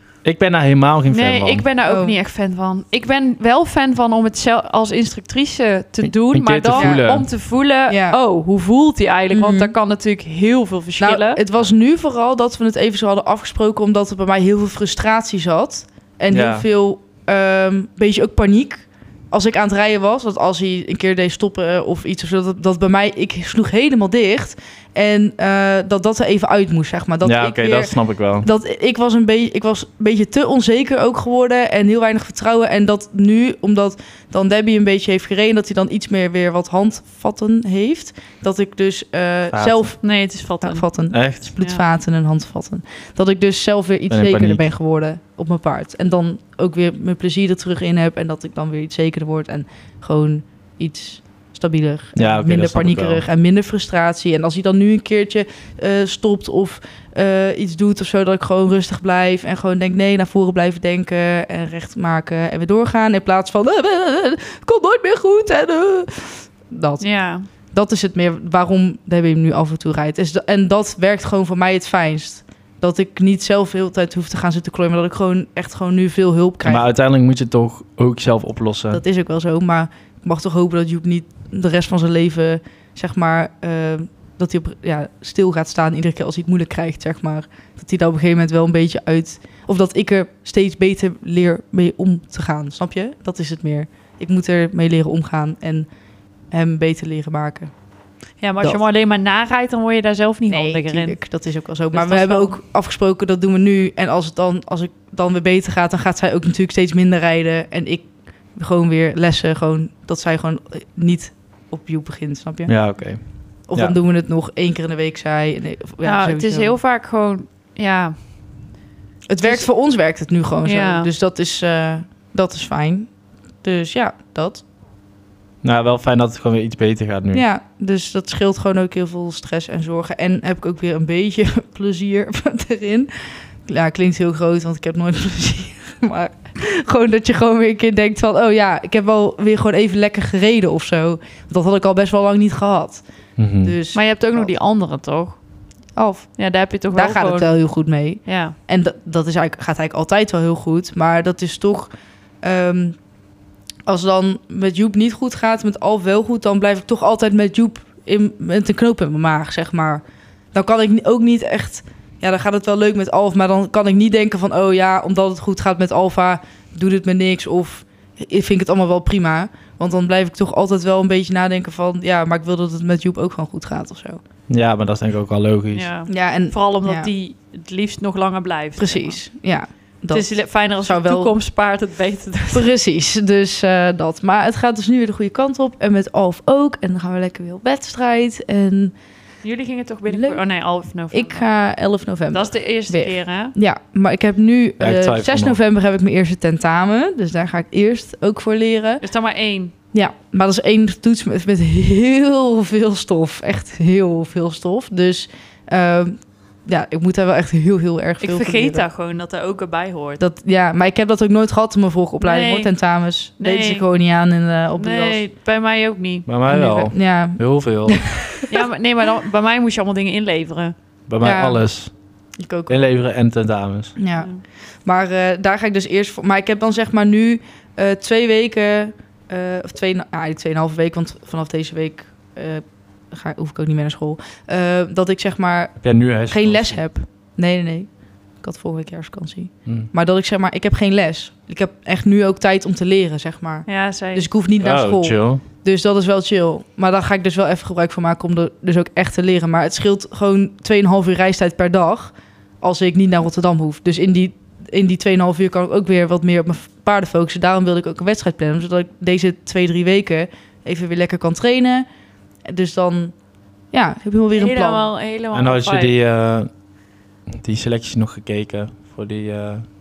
Ik ben daar helemaal geen fan Nee, van. ik ben daar ook Oh. niet echt fan van. Ik ben wel fan van om het zelf als instructrice te Een- doen, een keer maar te dan voelen. om te voelen, Ja. oh, hoe voelt hij eigenlijk? Mhm. Want daar kan natuurlijk heel veel verschillen. Nou, het was nu vooral dat we het even zo hadden afgesproken, omdat er bij mij heel veel frustratie zat. En Ja. heel veel, ehm beetje ook paniek. Als ik aan het rijden was, dat als hij een keer deed stoppen eh, of iets of zo, dat, dat bij mij, ik sloeg helemaal dicht. En eh, dat dat er even uit moest, zeg maar. Dat ja, ik oké, weer- dat snap ik wel. dat ik was een beetje ik was een beetje te onzeker ook geworden en heel weinig vertrouwen en dat nu omdat dan Debbie een beetje heeft gereden dat hij dan iets meer weer wat handvatten heeft dat ik dus eh, Vaten. zelf nee, het is vatten. nou, vatten Echt? bloedvaten en handvatten. Dat ik dus zelf weer iets Ben in zekerder paniek. ben geworden op mijn paard. En dan ook weer mijn plezier er terug in heb. En dat ik dan weer iets zekerder word. En gewoon iets stabieler. Ja, en oké, dat minder snap ik paniekerig en minder frustratie. En als hij dan nu een keertje eh, stopt of eh, iets doet of zo... dat ik gewoon rustig blijf en gewoon denk... nee, naar voren blijven denken en recht maken en weer doorgaan... in plaats van... eh, eh, eh, het komt nooit meer goed en... eh, dat. Ja. Dat is het meer waarom Debbie hem nu af en toe rijdt. Is da- en dat werkt gewoon voor mij het fijnst. Dat ik niet zelf de hele tijd hoef te gaan zitten klooien. Maar dat ik gewoon echt gewoon nu veel hulp krijg. Maar eh, uiteindelijk moet je het toch ook zelf oplossen. Dat is ook wel zo. Maar ik mag toch hopen dat Joep niet de rest van zijn leven, zeg maar... eh, dat hij op, ja, stil gaat staan iedere keer als hij het moeilijk krijgt, zeg maar. Dat hij daar op een gegeven moment wel een beetje uit... Of dat ik er steeds beter leer mee om te gaan, snap je? Dat is het meer. Ik moet er mee leren omgaan en hem beter leren maken. ja, maar als je Dat. hem alleen maar narijdt, dan word je daar zelf niet handiger in. tuurlijk, dat is ook wel zo. Dus maar dat we is hebben wel- ook afgesproken, dat doen we nu. En als het dan, als ik dan weer beter gaat, dan gaat zij ook natuurlijk steeds minder rijden. En ik gewoon weer lessen, gewoon, dat zij gewoon eh, niet op Joep begint, snap je? Ja, oké. Of ja. dan doen we het nog één keer in de week, zij. en- of- ja, Ja, Nou, het is sowieso. heel vaak gewoon, ja, Het werkt voor ons, werkt het nu gewoon Ja. zo. Dus dat is, eh, dat is fijn. Dus ja, dat. Nou, wel fijn dat het gewoon weer iets beter gaat nu. Ja, dus dat scheelt gewoon ook heel veel stress en zorgen. En heb ik ook weer een beetje plezier erin. Ja, klinkt heel groot, want ik heb nooit plezier. Maar gewoon dat je gewoon weer een keer denkt van... oh ja, ik heb wel weer gewoon even lekker gereden of zo. Want dat had ik al best wel lang niet gehad. Mhm. Dus maar je hebt ook nog die andere, toch? af. Ja, daar heb je toch Daar wel gaat het gewoon... wel heel goed mee. Ja, En dat, dat is eigenlijk, gaat eigenlijk altijd wel heel goed. Maar dat is toch... ehm, als dan met Joep niet goed gaat, met Alf wel goed... dan blijf ik toch altijd met Joep in, met een knoop in mijn maag, zeg maar. Dan kan ik ni- ook niet echt... Ja, dan gaat het wel leuk met Alf, maar dan kan ik niet denken van... oh ja, omdat het goed gaat met Alfa, doet het me niks of ik vind ik het allemaal wel prima. Want dan blijf ik toch altijd wel een beetje nadenken van... ja, maar ik wil dat het met Joep ook gewoon goed gaat of zo. Ja, maar dat is denk ik ook wel logisch. ja. Ja, en Vooral omdat Ja. die het liefst nog langer blijft. zeg maar. precies, ja. Dat. Het is fijner als zou je wel- toekomstpaard het beter doet. Precies, dus eh, dat. Maar het gaat dus nu weer de goede kant op. En met Alf ook. En dan gaan we lekker weer op wedstrijd. En Jullie gingen toch Leuk. binnenkort... Oh nee, 11 november. ik ga 11 november. Dat is de eerste Weer. keer, hè? Ja, maar ik heb nu... Ja, ik eh, twijfel 6 nog. november heb ik mijn eerste tentamen. Dus daar ga ik eerst ook voor leren. Dus dan maar één. Ja, maar dat is één toets met, met heel veel stof. Echt heel veel stof. Dus ehm, ja, ik moet daar wel echt heel, heel erg Ik veel voor vergeet leren. daar gewoon dat er ook erbij hoort. Dat, ja, maar ik heb dat ook nooit gehad in mijn vorige opleiding. Nee. Hoor. Tentamens deden ze Nee. gewoon niet aan in, eh, op de nee, bij mij ook niet. Bij mij wel. jas. Ja, Heel veel. Ja, maar, nee, maar dan, bij mij moest je allemaal dingen inleveren. Bij mij Ja. alles. ik ook. Inleveren en tentamens. Ja, maar eh, daar ga ik dus eerst voor. Maar ik heb dan zeg maar nu eh, twee weken, eh, of twee, nou, eigenlijk tweeënhalve week, want vanaf deze week eh, ga, hoef ik ook niet meer naar school. eh, dat ik zeg maar Heb jij nu huisvakantie? geen les heb. Nee, nee, nee. Ik had vorige week herfstvakantie. Hm. Maar dat ik zeg maar, ik heb geen les. Ik heb echt nu ook tijd om te leren, zeg maar. Ja, zei Dus ik hoef niet naar oh, school. chill. Dus dat is wel chill. Maar daar ga ik dus wel even gebruik van maken om er dus ook echt te leren. Maar het scheelt gewoon 2,5 uur reistijd per dag als ik niet naar Rotterdam hoef. Dus in die in die 2,5 uur kan ik ook weer wat meer op mijn paarden focussen. Daarom wilde ik ook een wedstrijd plannen, zodat ik deze twee, drie weken even weer lekker kan trainen. Dus dan, ja, ik heb helemaal weer een plan. helemaal, helemaal. En had je fijn. die, eh, die selectie nog gekeken voor die... eh,